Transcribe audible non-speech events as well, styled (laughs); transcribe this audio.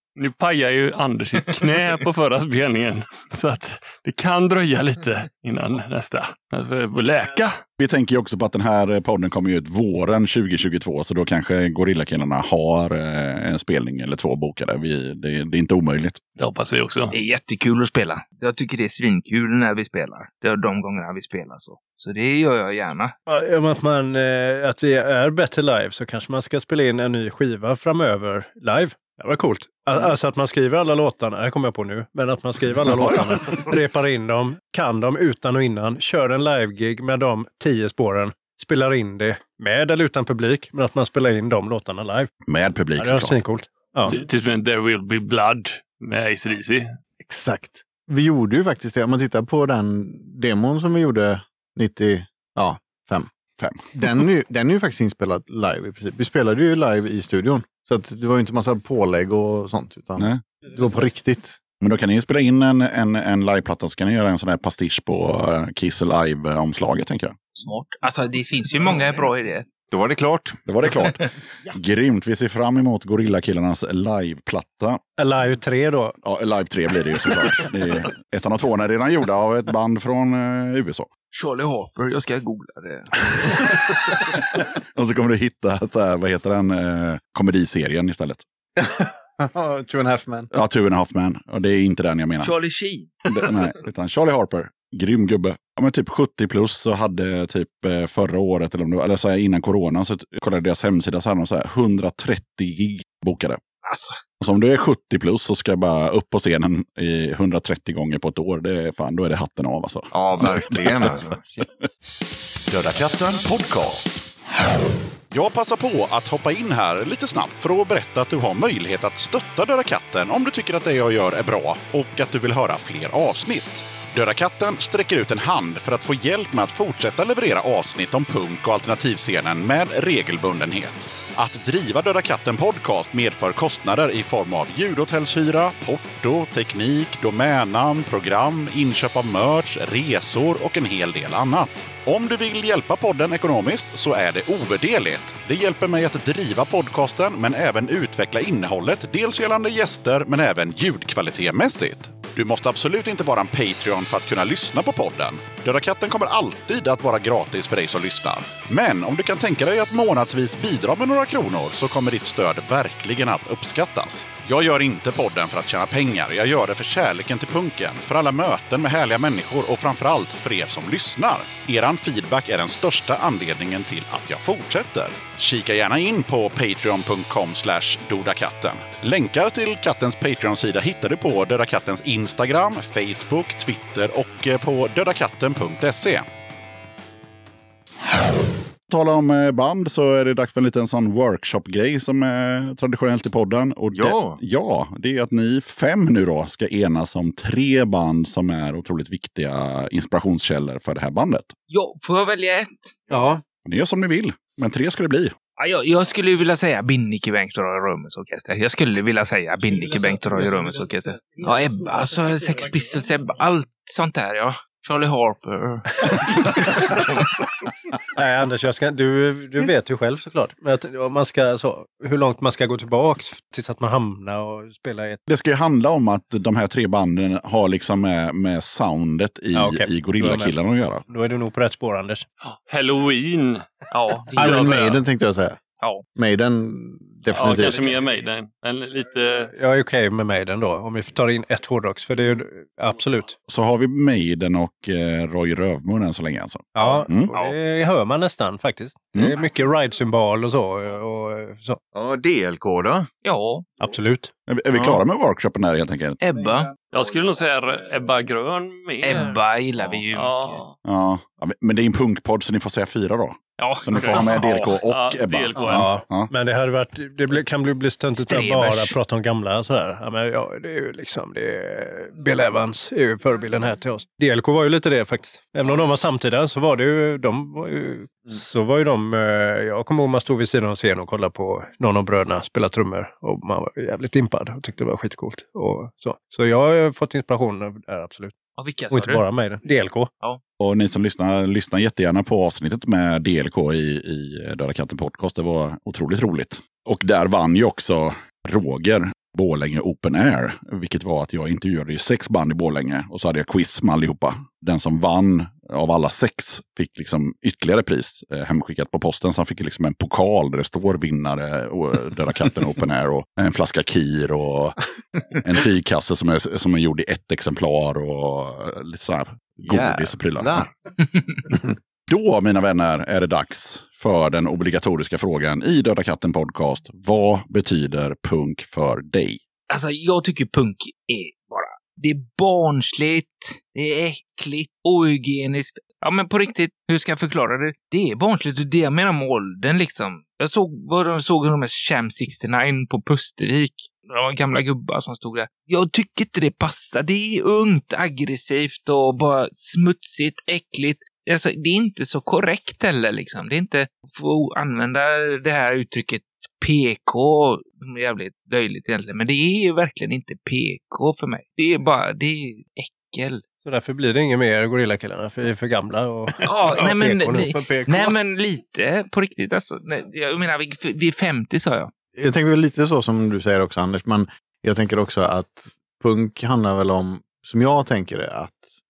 Nu pajar ju Anders sitt knä på förra spelningen. Så att det kan dröja lite innan nästa. Får läka. Vi tänker ju också på att den här podden kommer ut våren 2022, så då kanske Gorillakillarna har eh, en spelning eller två bokade. Vi, det, det är inte omöjligt. Det hoppas vi också. Det är jättekul att spela. Jag tycker det är svinkul när vi spelar. Det är de gångerna vi spelar så. Så det gör jag gärna. Ja, Om att, man, eh, att vi är bättre live så kanske man ska spela in en ny skiva framöver live. Det var coolt. Al- Alltså att man skriver alla låtarna, det kommer jag på nu, men att man skriver alla låtarna, repar in dem, kan dem utan och innan, kör en live-gig med de tio spåren, spelar in det med eller utan publik, men att man spelar in de låtarna live. Med publik Ja, det såklart. svincoolt. Ja. Ty- Typ som There will be blood med ACDC. Exakt. Vi gjorde ju faktiskt det. Om man tittar på den demon som vi gjorde 90, ja, fem. Fem. Den är, ju, den är ju faktiskt inspelad live i princip. Vi spelade ju live i studion. Så att det var ju inte massa pålägg och sånt. Utan Nej. det var på riktigt. Men då kan ni ju spela in en, en, en liveplatta så kan ni göra en sån här pastisch på uh, Kiss Live-omslaget, tänker jag. Smart. Alltså det finns ju många bra idéer. Då var det klart. Då var det klart. (laughs) Grymt. Vi ser fram emot Gorillakillarnas liveplatta. Live 3 då. Ja, Live 3 blir det ju såklart. Ettan och tvåan är redan gjorda av ett band från eh, USA. Charlie Harper, jag ska googla det. (laughs) Och så kommer du hitta, så här, vad heter den, eh, komediserien istället. (laughs) Two and a half men. Ja, Two and a half man. Och det är inte den jag menar. Charlie Sheen. Det, nej, utan Charlie Harper. Grym gubbe. Ja, men typ 70 plus så hade typ eh, förra året, eller, om det var, eller så här, innan corona, så kollade jag deras hemsida så hade de så här 130 gig bokade. Alltså, Och så om du är 70 plus så ska jag bara upp på scenen i 130 gånger på ett år. Det är fan, då är det hatten av alltså. Ja, verkligen alltså. Döda katten podcast. Jag passar på att hoppa in här lite snabbt för att berätta att du har möjlighet att stötta Döda katten om du tycker att det jag gör är bra och att du vill höra fler avsnitt. Döda katten sträcker ut en hand för att få hjälp med att fortsätta leverera avsnitt om punk och alternativscenen med regelbundenhet. Att driva Döda katten podcast medför kostnader i form av ljudhotellshyra, porto, teknik, domännamn, program, inköp av merch, resor och en hel del annat. Om du vill hjälpa podden ekonomiskt så är det ovärderligt. Det hjälper mig att driva podcasten men även utveckla innehållet, dels gällande gäster men även ljudkvalitetmässigt. Du måste absolut inte vara en Patreon för att kunna lyssna på podden. Döda katten kommer alltid att vara gratis för dig som lyssnar. Men om du kan tänka dig att månadsvis bidra med några kronor så kommer ditt stöd verkligen att uppskattas. Jag gör inte podden för att tjäna pengar. Jag gör det för kärleken till punken, för alla möten med härliga människor och framförallt för er som lyssnar. Eran feedback är den största anledningen till att jag fortsätter. Kika gärna in på patreon.com dodakatten. Länkar till kattens Patreon-sida hittar du på Döda Kattens Instagram, Facebook, Twitter och eh, på dödakatten.se. Tala om eh, band så är det dags för en liten sån workshop-grej som är traditionellt i podden. Och Ja. Det, ja, det är att ni fem nu då ska enas om tre band som är otroligt viktiga inspirationskällor för det här bandet. Ja, får jag välja ett? Ja, Ni gör som ni vill, men tre ska det bli. Ja, jag, jag skulle vilja säga Binnike Bengt och Roy Rummels orkester. Jag skulle vilja säga Binnike Bengt och Roy Rummels orkester. Ja, Ebba, alltså Sex Pistols, Ebba, allt sånt där ja. Charlie Harper. (laughs) nej Anders, jag ska, du, du vet ju själv såklart. Men att, man ska, så, hur långt man ska gå tillbaks tills att man hamnar och spelar i ett... Det ska ju handla om att de här tre banden har liksom med, med soundet i, Ja, okej. i Gorillakillarna att göra. Då är du nog på rätt spår Anders. Halloween. Ja, Iron. Maiden tänkte jag säga. Ja. Maiden Ja, definitivt. kanske mer Maiden. Men lite... Jag är okej med mig den då, om vi tar in ett hårdrocks. För det är ju absolut. Så har vi Maiden och eh, Roy Rövmun än så länge alltså. Ja, Mm. det hör man nästan faktiskt. Det är Mm. mycket ride-symbol och så. Och så. Ja, DLK då? Ja, Absolut. Är vi, är vi Ja. klara med workshopen här helt enkelt? Ebba. Jag skulle nog säga Ebba Grön mer. Ebba gillar vi ju mycket. Ja. Ja, ja, men- men det är en punkpodd så ni får säga fyra då. Ja, Så ni får ha med DLK och Ja, Ebba. DLK, Ja. Ja. Men det hade varit, det kan bli, bli stöntigt att bara prata om gamla sådär. Ja, men ja, det är ju liksom, det är, Bill Evans är ju förebilden här till oss. DLK var ju lite det faktiskt. Även om de var samtida så var det ju, de var ju, så var ju de, eh, jag kommer ihåg man stod vid sidan av scenen och kollade på någon av bröderna spela trummor och man var jävligt impad och tyckte det var skitcoolt. Och så. så jag har fått inspiration av det här, absolut. ja vilka Och inte du? bara mig. DLK. Och ni som lyssnar, lyssna jättegärna på avsnittet med DLK i, i Döda katten podcast. Det var otroligt roligt. Och där vann ju också Roger Borlänge Open Air. Vilket var att jag intervjuade ju sex band i Borlänge och så hade jag quiz med allihopa. Den som vann av alla sex fick liksom ytterligare pris eh, hemskickat på posten. Så han fick liksom en pokal där det står vinnare och Döda katten (laughs) Open Air och en flaska Kir och en tygkasse som är, som är gjord i ett exemplar och eh, lite så här godis och prylar. (laughs) Då, mina vänner, är det dags för den obligatoriska frågan i Döda katten podcast. Vad betyder punk för dig? Alltså, jag tycker punk är bara... Det är barnsligt, det är äckligt, ohygieniskt. Ja, men på riktigt, hur ska jag förklara det? Det är barnsligt och det jag menar med åldern liksom. Jag såg, vad de såg de här Sham 69 på Pustervik. De var gamla gubbar som stod där. Jag tycker inte det passar. Det är ungt, aggressivt och bara smutsigt, äckligt. Alltså, det är inte så korrekt heller liksom. Det är inte, få använda det här uttrycket PK, jävligt löjligt egentligen, men det är verkligen inte PK för mig. Det är bara, det är äckel. Så därför blir det inget mer Gorillakillarna, för vi är för gamla. Och... (laughs) Ja, nej men, PK nu. För PK. nej men lite på riktigt alltså. Nej, Jag menar, vi, vi är 50 sa jag. Jag tänker väl lite så som du säger också Anders, men jag tänker också att punk handlar väl om, som jag tänker det, att...